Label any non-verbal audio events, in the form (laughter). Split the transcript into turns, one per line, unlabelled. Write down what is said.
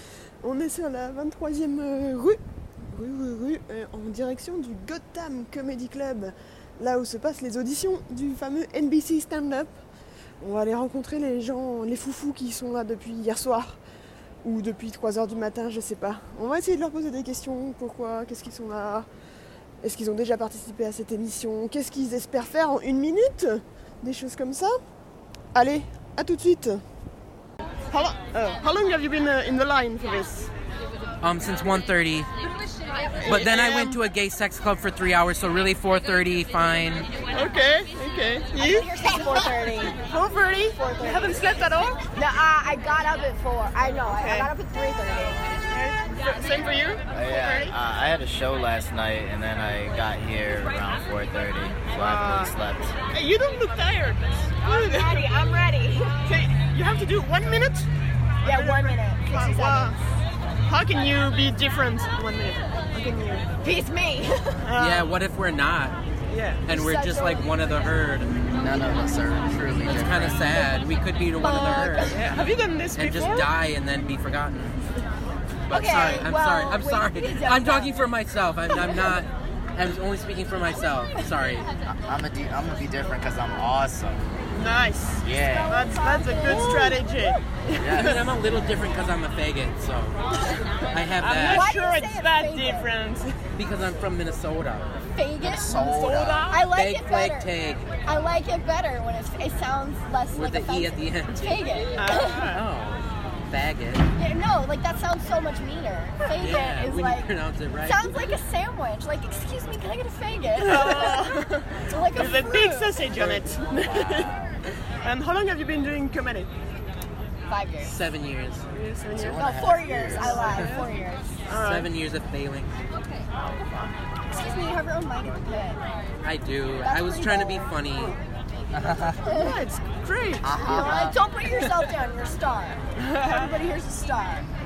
On est sur la 23e rue, rue, rue, rue, euh, en direction du Gotham Comedy Club, là où se passent les auditions du fameux NBC Stand Up. On va aller rencontrer les gens, les foufous qui sont là depuis hier soir ou depuis 3h du matin, je sais pas. On va essayer de leur poser des questions, pourquoi, qu'est-ce qu'ils sont là, est-ce qu'ils ont déjà participé à cette émission, qu'est-ce qu'ils espèrent faire en une minute, des choses comme ça. Allez, à tout de suite. How, lo- uh, how long have you been uh, in the line for this?
um since 1.30 but then i went to a gay sex club for three hours so really 4.30 fine
Okay, okay. You?
You're saying 4:30.
4.30?
You haven't
slept at all?
no, uh, I got up at four. I know. I-
Okay.
I got up at
Same for you?
Yeah, uh, I had a show last night and then I got here around 4:30, so I haven't really slept.
Hey, you don't look tired. That's good.
3:30. Ready? I'm ready.
Okay, you have to do one minute?
Yeah, one minute. 60
Wow.
seconds.
How can you be different in one minute? How can you?
Peace me. (laughs) Ah.
yeah what if we're not
Yeah.
and we're just like one of the herd
None of us are truly
it's kind of sad we could be to one of the herd
Have you done this
and just
before?
die and then be forgotten but
Okay,
sorry i'm
well,
sorry i'm
wait,
sorry
please don't
i'm talking
go.
for myself i'm, I'm not i'm only speaking for myself
(laughs)
sorry
I'm gonna I'm gonna be different because I'm awesome.
Nice.
Yeah.
That's that's a good strategy.
I mean,
yeah.
i'm a little different because i'm a faggot so i have
I'm
that
not
Why do you
sure
say
it's
it's
that
fake?
different.
because i'm from minnesota
Faggot.
Soda.
I like
Fake
it
flag
better.
tag
I like it better when it's, it sounds less
with
like
the e at the end Uh.
offensive. Faggot.
Ah.
Oh, faggot.
(laughs) Yeah, no, like that sounds so much meaner. Faggot (laughs)
Yeah,
is
when you
like
pronounce it right.
sounds like a sandwich. Like, excuse me, can I get a faggot? (laughs) like
(laughs)
a
There's a big
fruit.
sausage on it. (laughs) and how long have you been doing comedy?
Five years.
Seven years.
Seven years.
No, four years. I lied. Four years.
Seven years of failing.
Excuse me, you have your own mic at the pit.
I do.
That's
I was
pretty
trying to
bad.
be funny.
Yeah, Oh, it's great.
Uh, don't put yourself down. You're a star. Everybody here's a star,